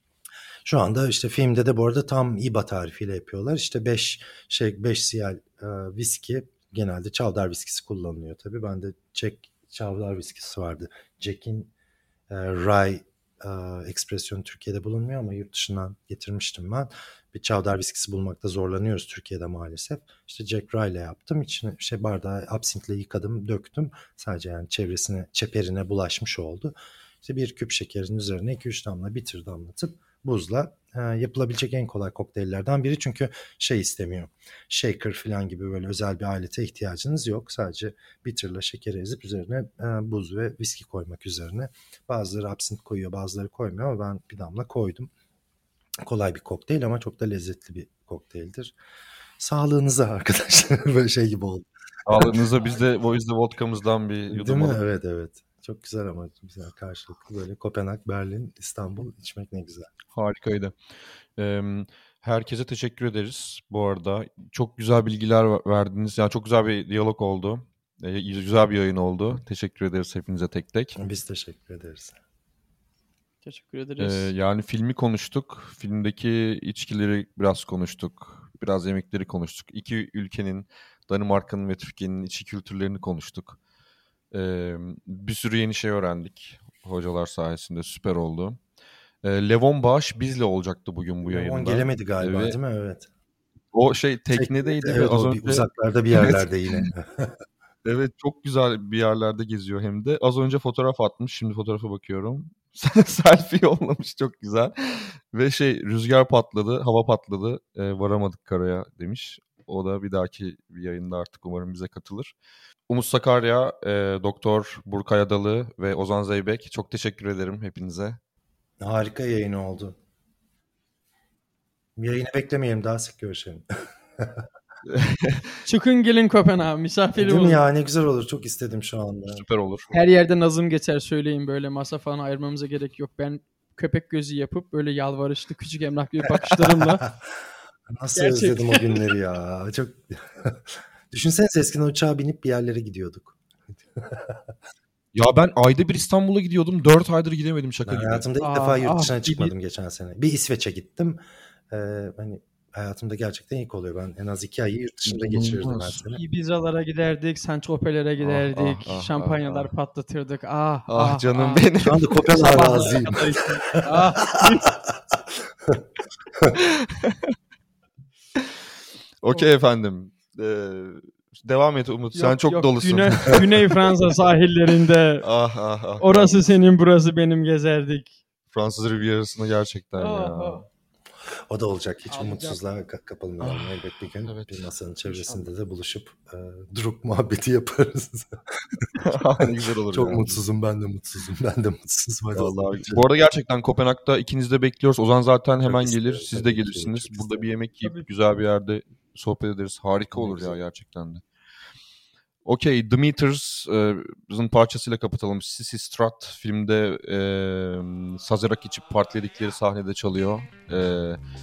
Şu anda işte filmde de bu arada tam IBA tarifiyle yapıyorlar. İşte 5 şey 5 siyal e, viski genelde çavdar viskisi kullanılıyor tabii. Ben de Jack çavdar viskisi vardı. Jack'in e, Rye e, ekspresyonu Türkiye'de bulunmuyor ama yurt dışından getirmiştim ben. Bir çavdar viskisi bulmakta zorlanıyoruz Türkiye'de maalesef. İşte Jack Rye yaptım. İçine şey bardağı absintle yıkadım, döktüm. Sadece yani çevresine, çeperine bulaşmış oldu. İşte bir küp şekerin üzerine 2-3 damla bitir damlatıp buzla e, yapılabilecek en kolay kokteyllerden biri. Çünkü şey istemiyor. Shaker falan gibi böyle özel bir alete ihtiyacınız yok. Sadece bitterla şekeri ezip üzerine e, buz ve viski koymak üzerine. Bazıları absint koyuyor bazıları koymuyor ama ben bir damla koydum. Kolay bir kokteyl ama çok da lezzetli bir kokteyldir. Sağlığınıza arkadaşlar böyle şey gibi oldu. Sağlığınıza biz de o yüzden vodkamızdan bir yudum Değil mi? alalım. Evet evet. Çok güzel ama güzel karşılıklı böyle Kopenhag, Berlin, İstanbul içmek ne güzel. Harikaydı. Ee, herkese teşekkür ederiz bu arada. Çok güzel bilgiler ver- verdiniz. Yani çok güzel bir diyalog oldu. Ee, güzel bir yayın oldu. Teşekkür ederiz hepinize tek tek. Biz teşekkür ederiz. Teşekkür Ee, ederiz. yani filmi konuştuk. Filmdeki içkileri biraz konuştuk. Biraz yemekleri konuştuk. İki ülkenin, Danimarka'nın ve Türkiye'nin içki kültürlerini konuştuk. Ee, bir sürü yeni şey öğrendik. Hocalar sayesinde süper oldu. Ee, Levon Bağış bizle olacaktı bugün bu yayında. On gelemedi galiba Ve- değil mi? Evet. O şey teknedeydi ve Evet az o bir önce uzaklarda bir yerlerde yine. evet çok güzel bir yerlerde geziyor hem de. Az önce fotoğraf atmış. Şimdi fotoğrafa bakıyorum. Selfie yollamış çok güzel. Ve şey rüzgar patladı, hava patladı. e, varamadık karaya demiş. O da bir dahaki bir yayında artık umarım bize katılır. Umut Sakarya, e, Doktor Burkay Adalı ve Ozan Zeybek çok teşekkür ederim hepinize. Harika yayın oldu. Yayını beklemeyelim daha sık görüşelim. Çıkın gelin Kopenhag misafiri Değil mi olun. ya ne güzel olur çok istedim şu anda. Süper olur. Her yerde nazım geçer söyleyin böyle masa falan ayırmamıza gerek yok. Ben köpek gözü yapıp böyle yalvarışlı küçük emlak bir bakışlarımla Nasıl Gerçek. özledim o günleri ya. Çok Düşünsenize eskiden uçağa binip bir yerlere gidiyorduk. Ya ben ayda bir İstanbul'a gidiyordum. Dört aydır gidemedim şaka Ben gibi. hayatımda ilk Aa, defa yurt ah, dışına gibi. çıkmadım geçen sene. Bir İsveç'e gittim. Ee, hani hayatımda gerçekten ilk oluyor. Ben en az iki ayı yurt dışında geçirirdim her sene. Ibizalara giderdik, Saint-Tropez'lere giderdik, ah, ah, şampanyalar ah. patlatırdık. Ah, Ah canım ah. benim. Şu anda Kopenhag'a razıyım. ah. Okey efendim. Ee, devam et Umut. Sen Yok, çok yok, dolusun. Güney, Güney Fransa sahillerinde. ah ah ah. Orası senin, burası benim gezerdik. Fransız Riviera'sına gerçekten Ah, ya. ah. O da olacak. Hiç Alacak. umutsuzluğa ka- kapılmayalım. Ah, Elbet bir gün evet. bir masanın çevresinde de buluşup e, druk muhabbeti yaparız. ne güzel olur. Çok yani. mutsuzum ben de mutsuzum. Ben de mutsuzum. Hadi. Vallahi. Bu arada gerçekten Kopenhag'da ikiniz de bekliyoruz. Ozan zaten hemen Çok gelir. isterim, Siz de gelirsiniz. çok Burada isterim. bir yemek yiyip Tabii. güzel bir yerde sohbet ederiz. Harika olur ya gerçekten de. Okey, The Meters'ın parçasıyla kapatalım. Sissy Strat filmde e, sazarak içip partiledikleri sahnede çalıyor. E,